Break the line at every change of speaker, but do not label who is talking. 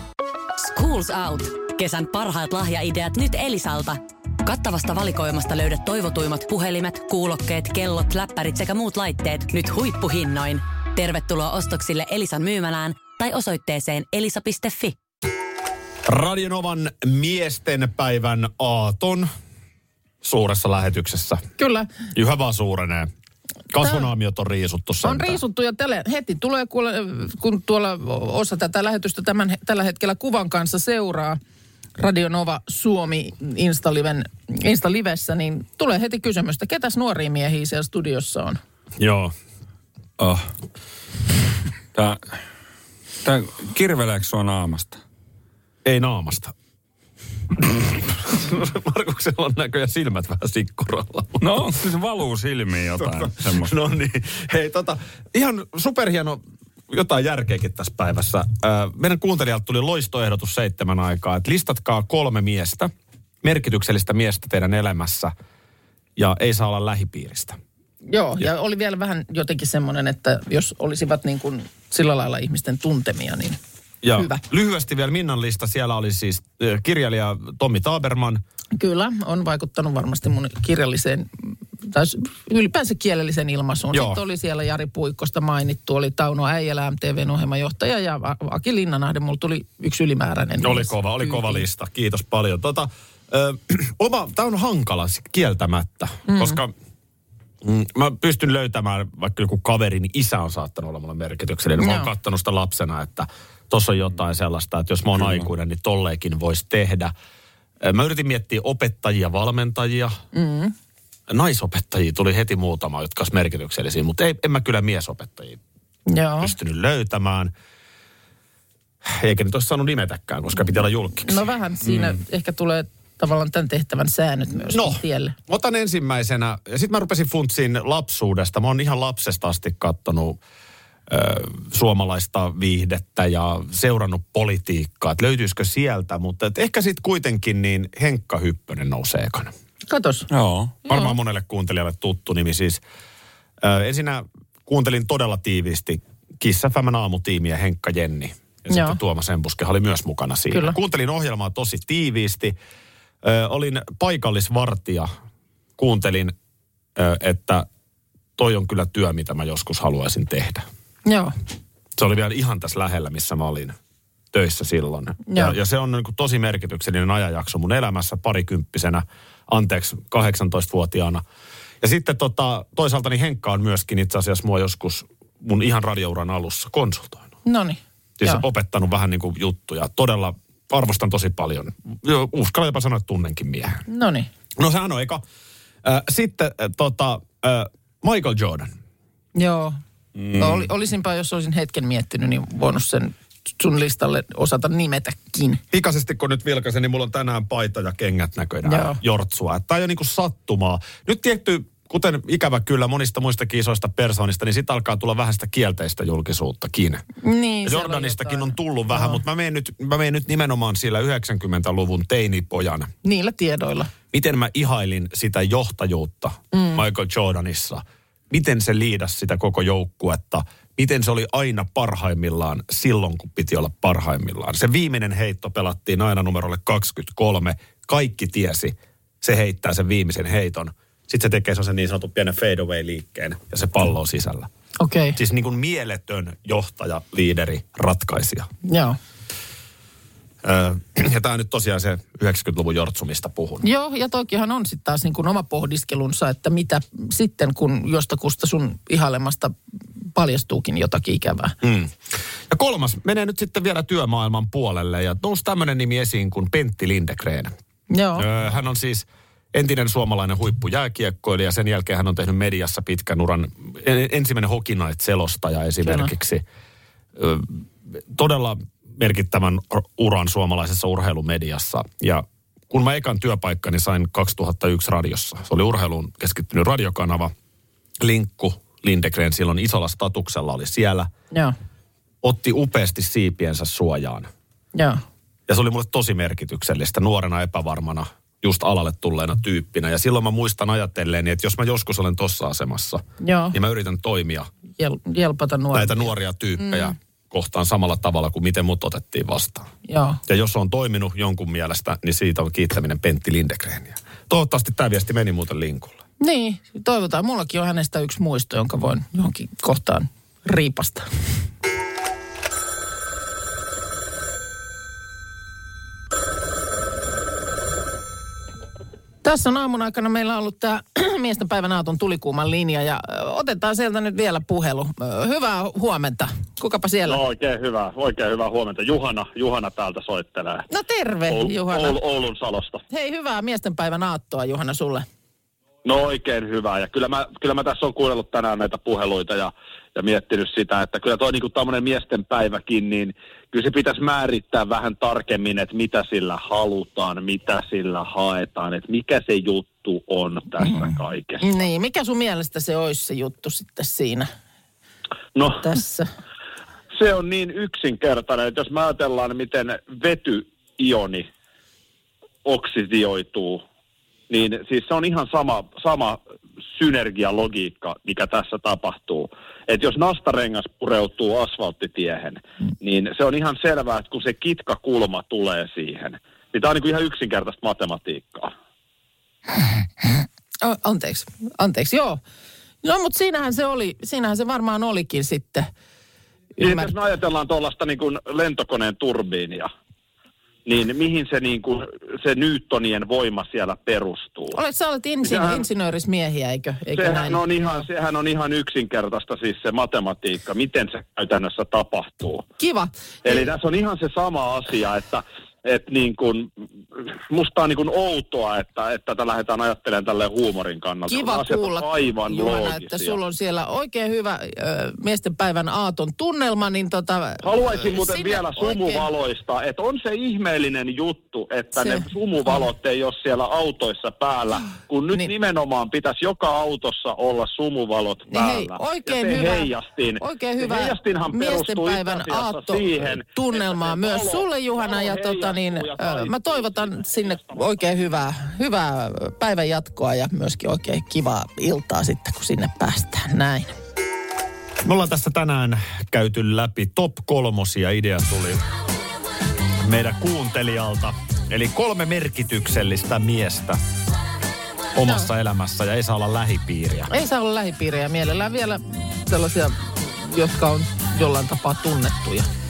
Schools Out. Kesän parhaat lahjaideat nyt Elisalta. Kattavasta valikoimasta löydät toivotuimmat puhelimet, kuulokkeet, kellot, läppärit sekä muut laitteet nyt huippuhinnoin. Tervetuloa ostoksille Elisan myymälään tai osoitteeseen elisa.fi.
Radionovan miesten päivän aaton suuressa lähetyksessä.
Kyllä,
Yhä vaan suurenee. Kasvonaamiot on riisuttu
on
sentään.
riisuttu ja tälle, heti tulee, kuule, kun tuolla osa tätä lähetystä tämän, tällä hetkellä kuvan kanssa seuraa Radio Nova Suomi Insta-liven, Insta-livessä, niin tulee heti kysymystä, ketäs nuoria miehiä siellä studiossa on?
Joo.
Oh. Tää, tää kirveleekö sua naamasta?
Ei naamasta. Markuksella on näköjään silmät vähän sikkuralla.
No, se valuu silmiin jotain semmoista.
No niin. Hei, tota, ihan superhieno jotain järkeäkin tässä päivässä. Meidän kuuntelijalta tuli loistoehdotus seitsemän aikaa, että listatkaa kolme miestä, merkityksellistä miestä teidän elämässä, ja ei saa olla lähipiiristä.
Joo, ja, ja oli vielä vähän jotenkin semmoinen, että jos olisivat niin kuin sillä lailla ihmisten tuntemia, niin
Ja
Hyvä.
lyhyesti vielä Minnan lista. Siellä oli siis kirjailija Tommi Taberman,
Kyllä, on vaikuttanut varmasti mun kirjalliseen, tai ylipäänsä kielelliseen ilmaisuun.
Joo.
Sitten oli siellä Jari Puikkosta mainittu, oli Tauno Äijälä, MTVn ohjelmajohtaja ja Aki Linnanahde. Mulla tuli yksi ylimääräinen.
Oli kova, oli kova lista. Kiitos paljon. Tota, ö, oma, tämä on hankala kieltämättä, mm. koska mm, mä pystyn löytämään, vaikka joku kaverin isä on saattanut olla mulle merkityksellinen. Mä oon kattonut sitä lapsena, että tuossa on jotain sellaista, että jos mä oon aikuinen, niin tolleikin voisi tehdä. Mä yritin miettiä opettajia, valmentajia. Mm. Naisopettajia tuli heti muutama, jotka olisi merkityksellisiä, mutta ei, en mä kyllä miesopettajia
Joo.
pystynyt löytämään. Eikä nyt olisi saanut nimetäkään, koska pitää olla julkiksi.
No vähän siinä mm. ehkä tulee tavallaan tämän tehtävän säännöt myös
No,
tielle.
otan ensimmäisenä, ja sitten mä rupesin funtsiin lapsuudesta. Mä oon ihan lapsesta asti kattonut ö, suomalaista viihdettä ja seurannut politiikkaa, että löytyisikö sieltä, mutta et ehkä sitten kuitenkin niin Henkka Hyppönen nousee ekana.
Katos.
Joo.
Varmaan monelle kuuntelijalle tuttu nimi siis. Ö, ensinnä kuuntelin todella tiiviisti Kiss FMn aamutiimiä Henkka Jenni. Ja
Joo.
sitten Tuomas Embuske oli myös mukana siinä.
Kyllä.
Kuuntelin ohjelmaa tosi tiiviisti. Ö, olin paikallisvartija. Kuuntelin, ö, että toi on kyllä työ, mitä mä joskus haluaisin tehdä.
Joo.
Se oli vielä ihan tässä lähellä, missä mä olin töissä silloin. Ja,
Joo.
ja se on niin kuin tosi merkityksellinen ajanjakso mun elämässä parikymppisenä, anteeksi, 18-vuotiaana. Ja sitten tota, toisaalta niin Henkka on myöskin itse asiassa mua joskus mun ihan radiouran alussa konsultoinut.
No niin.
Siis
Joo.
opettanut vähän niin kuin juttuja. Todella arvostan tosi paljon. Uskallan jopa sanoa, että tunnenkin miehen.
No niin.
No sehän on eka. Sitten tota, Michael Jordan.
Joo. Mm. No, oli, olisinpa, jos olisin hetken miettinyt, niin voinut sen sun listalle osata nimetäkin.
Pikaisesti kun nyt vilkaisen, niin mulla on tänään paita ja kengät näköjään
Joo.
jortsua. Tämä ei ole niinku sattumaa. Nyt tietty, kuten ikävä kyllä monista muista kiisoista persoonista, niin sit alkaa tulla vähän sitä kielteistä julkisuuttakin.
Niin,
Jordanistakin on tullut vähän,
Joo.
mutta mä menen, nyt, mä menen nyt nimenomaan sillä 90-luvun teinipojan.
Niillä tiedoilla.
Miten mä ihailin sitä johtajuutta mm. Michael Jordanissa. Miten se liidas sitä koko joukkuetta. Miten se oli aina parhaimmillaan silloin, kun piti olla parhaimmillaan. Se viimeinen heitto pelattiin aina numerolle 23. Kaikki tiesi, se heittää sen viimeisen heiton. Sitten se tekee sen niin sanotun pienen fadeaway-liikkeen ja se pallo on sisällä.
Okei, okay.
Siis niin kuin mieletön johtaja, liideri, ratkaisija.
joo.
Öö, ja tämä on nyt tosiaan se 90-luvun jortsumista puhun.
Joo, ja tokihan on sitten taas niin kuin oma pohdiskelunsa, että mitä sitten, kun jostakusta sun ihailemasta paljastuukin jotakin ikävää.
Mm. Ja kolmas menee nyt sitten vielä työmaailman puolelle ja nousi tämmöinen nimi esiin kuin Pentti Lindegren.
Joo,
Öö, hän on siis entinen suomalainen huippujääkiekkoilija. Sen jälkeen hän on tehnyt mediassa pitkän uran. En- Ensimmäinen Hockey Night-selostaja esimerkiksi. Öö, todella merkittävän uran suomalaisessa urheilumediassa. Ja kun mä ekan työpaikkani sain 2001 radiossa, se oli urheiluun keskittynyt radiokanava. Linkku Lindegren silloin isolla statuksella oli siellä.
joo,
Otti upeasti siipiensä suojaan.
joo.
Ja se oli mulle tosi merkityksellistä nuorena epävarmana, just alalle tulleena tyyppinä. Ja silloin mä muistan ajatelleeni, että jos mä joskus olen tossa asemassa,
Joo.
niin mä yritän toimia
Jel, jelpata nuoria.
näitä nuoria tyyppejä mm. kohtaan samalla tavalla kuin miten mut otettiin vastaan.
Joo.
Ja jos on toiminut jonkun mielestä, niin siitä on kiittäminen Pentti Lindegrenia. Toivottavasti tämä viesti meni muuten linkulle.
Niin, toivotaan. Mullakin on hänestä yksi muisto, jonka voin johonkin kohtaan riipasta. Tässä on aamun aikana meillä ollut tämä miesten päivän aaton tulikuuman linja ja otetaan sieltä nyt vielä puhelu. Hyvää huomenta. Kukapa siellä?
No oikein hyvä, oikein hyvä huomenta. Juhana, Juhana täältä soittelee.
No terve,
Oul,
Juhana.
Oul, Oulun Salosta.
Hei, hyvää miesten päivän aattoa, Juhana, sulle.
No oikein hyvä. Ja kyllä mä, kyllä mä tässä on kuunnellut tänään näitä puheluita ja, ja miettinyt sitä, että kyllä toi niinku tämmöinen miesten päiväkin, niin kyllä se pitäisi määrittää vähän tarkemmin, että mitä sillä halutaan, mitä sillä haetaan, että mikä se juttu on tässä kaikessa.
Niin, mikä sun mielestä se olisi se juttu sitten siinä
No,
tässä?
se on niin yksinkertainen, että jos mä ajatellaan, miten vetyioni oksidioituu, niin siis se on ihan sama, sama synergialogiikka, mikä tässä tapahtuu. Että jos nastarengas pureutuu asfalttitiehen, niin se on ihan selvää, että kun se kitkakulma tulee siihen, niin tämä on niin ihan yksinkertaista matematiikkaa.
Anteeksi, anteeksi, joo. No, mutta siinähän se oli, siinähän se varmaan olikin sitten.
Niin, jos me ajatellaan tuollaista niin lentokoneen turbiinia, niin mihin se, niin kuin, se Newtonien voima siellä perustuu?
Olet, sä olet insin,
Sehän-
insinöörismiehiä, eikö, eikö
Sehän
näin?
on, ihan, sehän on ihan yksinkertaista siis se matematiikka, miten se käytännössä tapahtuu.
Kiva.
Eli tässä on ihan se sama asia, että et niin kuin, musta on niin kuin outoa, että, että tätä lähdetään ajattelemaan tälle huumorin kannalta.
Kiva
Asiat on
kuulla,
aivan
Juhana,
loogisia.
että sulla on siellä oikein hyvä ö, miesten päivän aaton tunnelma, niin tota...
Haluaisin muuten vielä
oikein-
sumuvaloista, että on se ihmeellinen juttu, että
Se-
ne sumuvalot ei ole siellä autoissa päällä, kun nyt
Niin.
nimenomaan pitäisi joka autossa olla sumuvalot
Niin
päällä.
hei, oikein
ja
hyvä,
heijastin,
oikein hyvä
heijastinhan
miesten päivän aatto
siihen,
tunnelmaa myös
valo-
sulle Juhana ja tota niin, ö, mä toivotan
sinne
sinne oikein hyvää, hyvää päivän jatkoa ja myöskin oikein kivaa iltaa sitten kun sinne päästään näin.
Me ollaan tässä tänään käyty läpi top kolmosia. Idea tuli meidän kuuntelijalta. Eli kolme merkityksellistä miestä omassa elämässä ja ei saa olla lähipiiriä.
Ei saa olla lähipiirejä mielellään vielä sellaisia, jotka on jollain tapaa tunnettuja.